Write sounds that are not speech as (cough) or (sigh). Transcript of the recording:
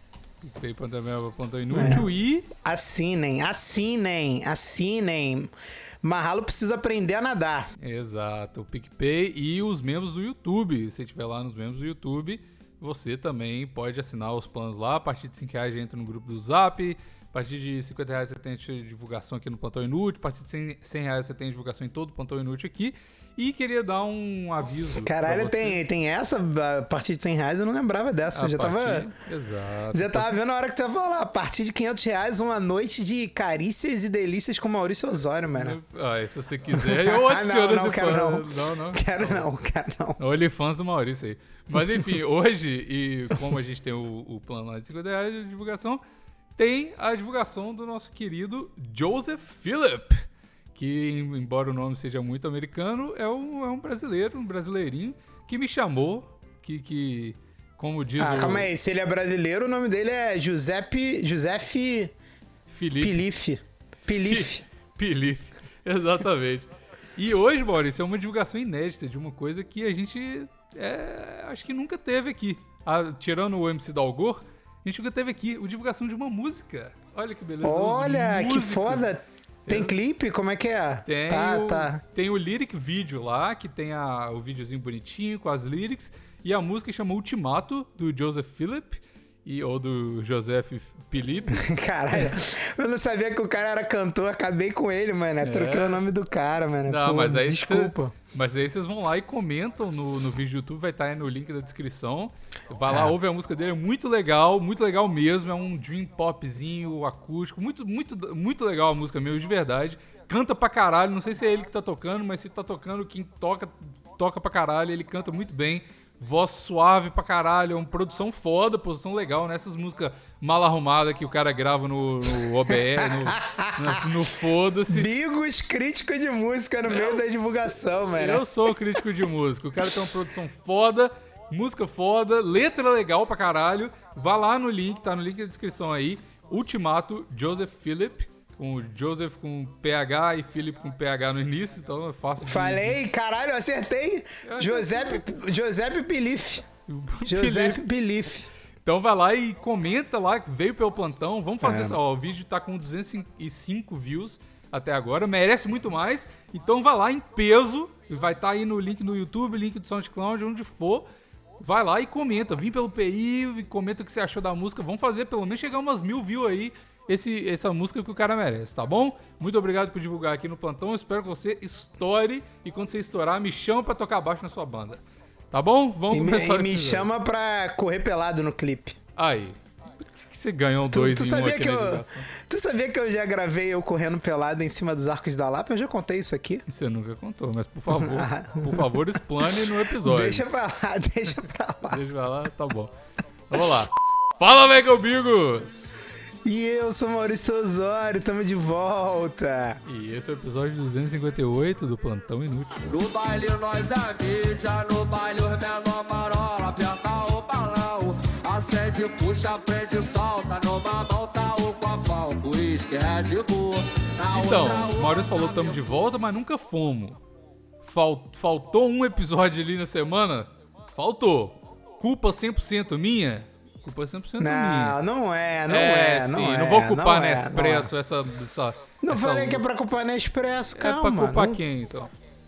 PicPay.me plantão inútil e... Assinem, assinem, assinem. Marralo precisa aprender a nadar. Exato, o PicPay e os membros do YouTube. Se tiver lá nos membros do YouTube, você também pode assinar os planos lá. A partir de 5 reais já entra no grupo do Zap. A partir de 50 reais você tem divulgação aqui no Plantão Inútil. A partir de 100, 100 reais você tem divulgação em todo o Plantão Inútil aqui. E queria dar um aviso. Caralho, tem, tem essa a partir de 100 reais, eu não lembrava dessa. A já partir... tava. Exato. Já tava vendo a hora que você ia falar. A partir de 500 reais, uma noite de carícias e delícias com Maurício Osório, mano. Ah, se você quiser, eu (laughs) adiciono não, não, esse quero não. não, não. Quero não, quero não. OnlyFans do Maurício aí. Mas enfim, (laughs) hoje, e como a gente tem o, o plano lá de 50 reais de divulgação, tem a divulgação do nosso querido Joseph Phillip, que, embora o nome seja muito americano, é um, é um brasileiro, um brasileirinho, que me chamou, que, que como diz Ah, o calma aí. Se ele é brasileiro, o nome dele é Giuseppe. Giuseppe Felipe Pilife. Pilife. Pilif, exatamente. E hoje, Maurício, é uma divulgação inédita de uma coisa que a gente é, acho que nunca teve aqui. Ah, tirando o MC Dalgor, a gente nunca teve aqui a divulgação de uma música. Olha que beleza. Olha, que foda. Tem clipe? Como é que é? Tem, tá, o, tá. tem o lyric vídeo lá, que tem a, o videozinho bonitinho com as lyrics. E a música chama Ultimato, do Joseph Philip, e, ou do Joseph Philippe. (laughs) Caralho, eu não sabia que o cara era cantor, acabei com ele, mano. Troquei o nome do cara, mano. É. Não, Pô, mas aí cê- Desculpa. Mas aí vocês vão lá e comentam no, no vídeo do YouTube, vai estar aí no link da descrição. Vai lá, É. ouve a música dele, é muito legal, muito legal mesmo. É um dream popzinho, acústico, muito, muito, muito legal a música mesmo, de verdade. Canta pra caralho, não sei se é ele que tá tocando, mas se tá tocando, quem toca, toca pra caralho, ele canta muito bem. Voz suave pra caralho, é uma produção foda, produção legal, né? Essas músicas mal arrumadas que o cara grava no, no OBS, no, no, no Foda-se. Bigos crítico de música no meio da divulgação, mano. Eu sou crítico de música. O cara tem uma produção foda, música foda, letra legal pra caralho. Vá lá no link, tá no link da descrição aí. Ultimato, Joseph Philip. Com o Joseph com PH e Philip com PH no início, então é fácil de... Falei, caralho, eu acertei. Eu Giuseppe, Giuseppe Pilife. Giuseppe Pilife. Então vai lá e comenta lá, veio pelo plantão. Vamos fazer É. essa. Ó, o vídeo tá com 205 views até agora, merece muito mais. Então vai lá em peso, vai estar aí no link no YouTube, link do SoundCloud, onde for. Vai lá e comenta. Vim pelo PI e comenta o que você achou da música. Vamos fazer pelo menos chegar umas mil views aí. Esse, essa música que o cara merece, tá bom? Muito obrigado por divulgar aqui no plantão. Espero que você estoure e quando você estourar, me chama pra tocar baixo na sua banda. Tá bom? Vamos E me, começar e o me chama pra correr pelado no clipe. Aí. Que você ganhou Tu, dois tu um sabia aqui que eu, tu sabia que eu já gravei eu correndo pelado em cima dos arcos da Lapa? Eu já contei isso aqui. Você nunca contou, mas por favor, (laughs) por favor, explane no episódio. Deixa pra lá, (laughs) deixa pra lá. Deixa pra lá, tá bom. Vamos lá. Fala, Mega Amigos! E eu sou Maurício Osório, tamo de volta. E esse é o episódio 258 do Plantão Inútil. No baile nós é mídia, no baile os menor marola, aperta o balão, acende, puxa, prende, solta, numa mão tá o copão, uísque, Red Bull, Então, o Maurício falou que estamos de volta, mas nunca fomos. Fal- faltou um episódio ali na semana? Faltou. Culpa 100% minha? Culpa 100% minha. Não, não é, não é, não sim, é. não vou culpar não é, Nespresso essa, essa. Não, essa falei que é pra culpar Nespresso, É pra calma. culpar não, quem, então?